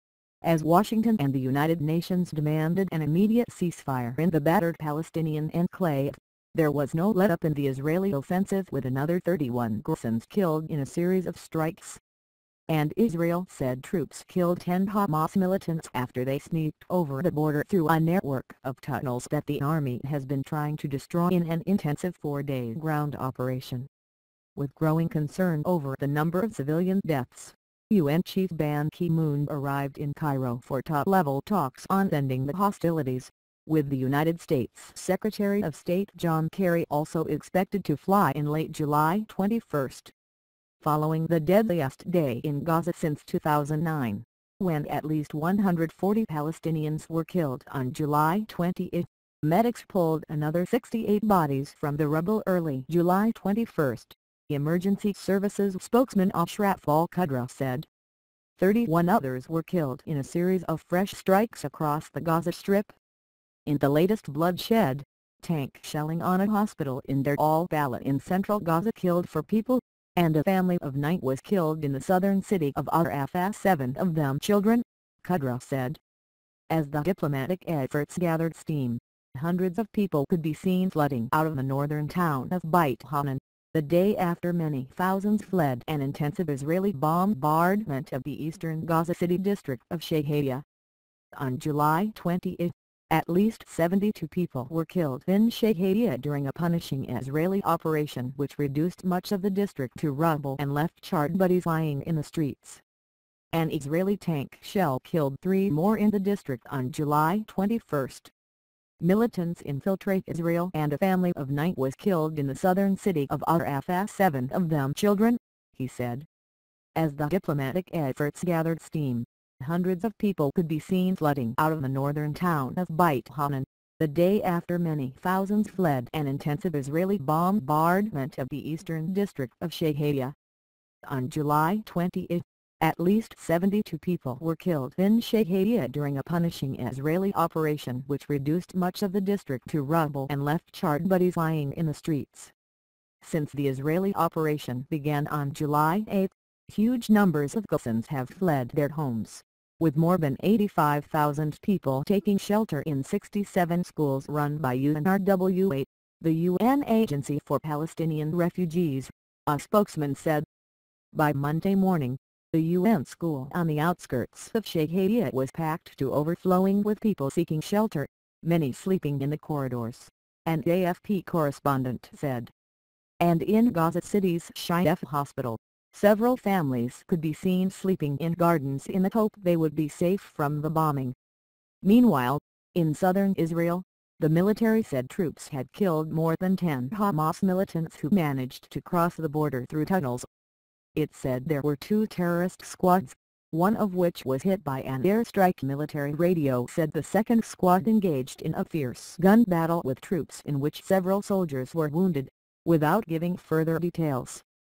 As Washington and the United Nations demanded an immediate ceasefire in the battered Palestinian enclave, there was no let-up in the Israeli offensive with another 31 Gazans killed in a series of strikes and Israel said troops killed 10 Hamas militants after they sneaked over the border through a network of tunnels that the army has been trying to destroy in an intensive four-day ground operation. With growing concern over the number of civilian deaths, UN Chief Ban Ki-moon arrived in Cairo for top-level talks on ending the hostilities, with the United States Secretary of State John Kerry also expected to fly in late July 21 following the deadliest day in Gaza since 2009, when at least 140 Palestinians were killed on July 20. Medics pulled another 68 bodies from the rubble early July 21. Emergency Services spokesman Ashraf al-Qudra said. 31 others were killed in a series of fresh strikes across the Gaza Strip. In the latest bloodshed, tank shelling on a hospital in Deir al-Balah in central Gaza killed four people, and a family of nine was killed in the southern city of Al-Rafah seven of them children, Qudra said. As the diplomatic efforts gathered steam, hundreds of people could be seen flooding out of the northern town of Beit Hanun, the day after many thousands fled an intensive Israeli bombardment of the eastern Gaza City district of Shejaiya. On July 20, at least 72 people were killed in Shejaiya during a punishing Israeli operation which reduced much of the district to rubble and left charred bodies lying in the streets. An Israeli tank shell killed three more in the district on July 21. Militants infiltrate Israel and a family of nine was killed in the southern city of Al-Rafah seven of them children, he said. As the diplomatic efforts gathered steam, hundreds of people could be seen flooding out of the northern town of Beit Hanun, the day after many thousands fled an intensive Israeli bombardment of the eastern district of Shejaiya. On July 28, at least 72 people were killed in Shejaiya during a punishing Israeli operation which reduced much of the district to rubble and left charred bodies lying in the streets. Since the Israeli operation began on July 8, huge numbers of Gazans have fled their homes, with more than 85,000 people taking shelter in 67 schools run by UNRWA, the UN Agency for Palestinian Refugees, a spokesman said. By Monday morning, the UN school on the outskirts of Shejaiya was packed to overflowing with people seeking shelter, many sleeping in the corridors, an AFP correspondent said. And in Gaza City's Shifa hospital, Several families could be seen sleeping in gardens in the hope they would be safe from the bombing. Meanwhile, in southern Israel, the military said troops had killed more than 10 Hamas militants who managed to cross the border through tunnels. It said there were two terrorist squads, one of which was hit by an airstrike military radio said the second squad engaged in a fierce gun battle with troops in which several soldiers were wounded, without giving further details.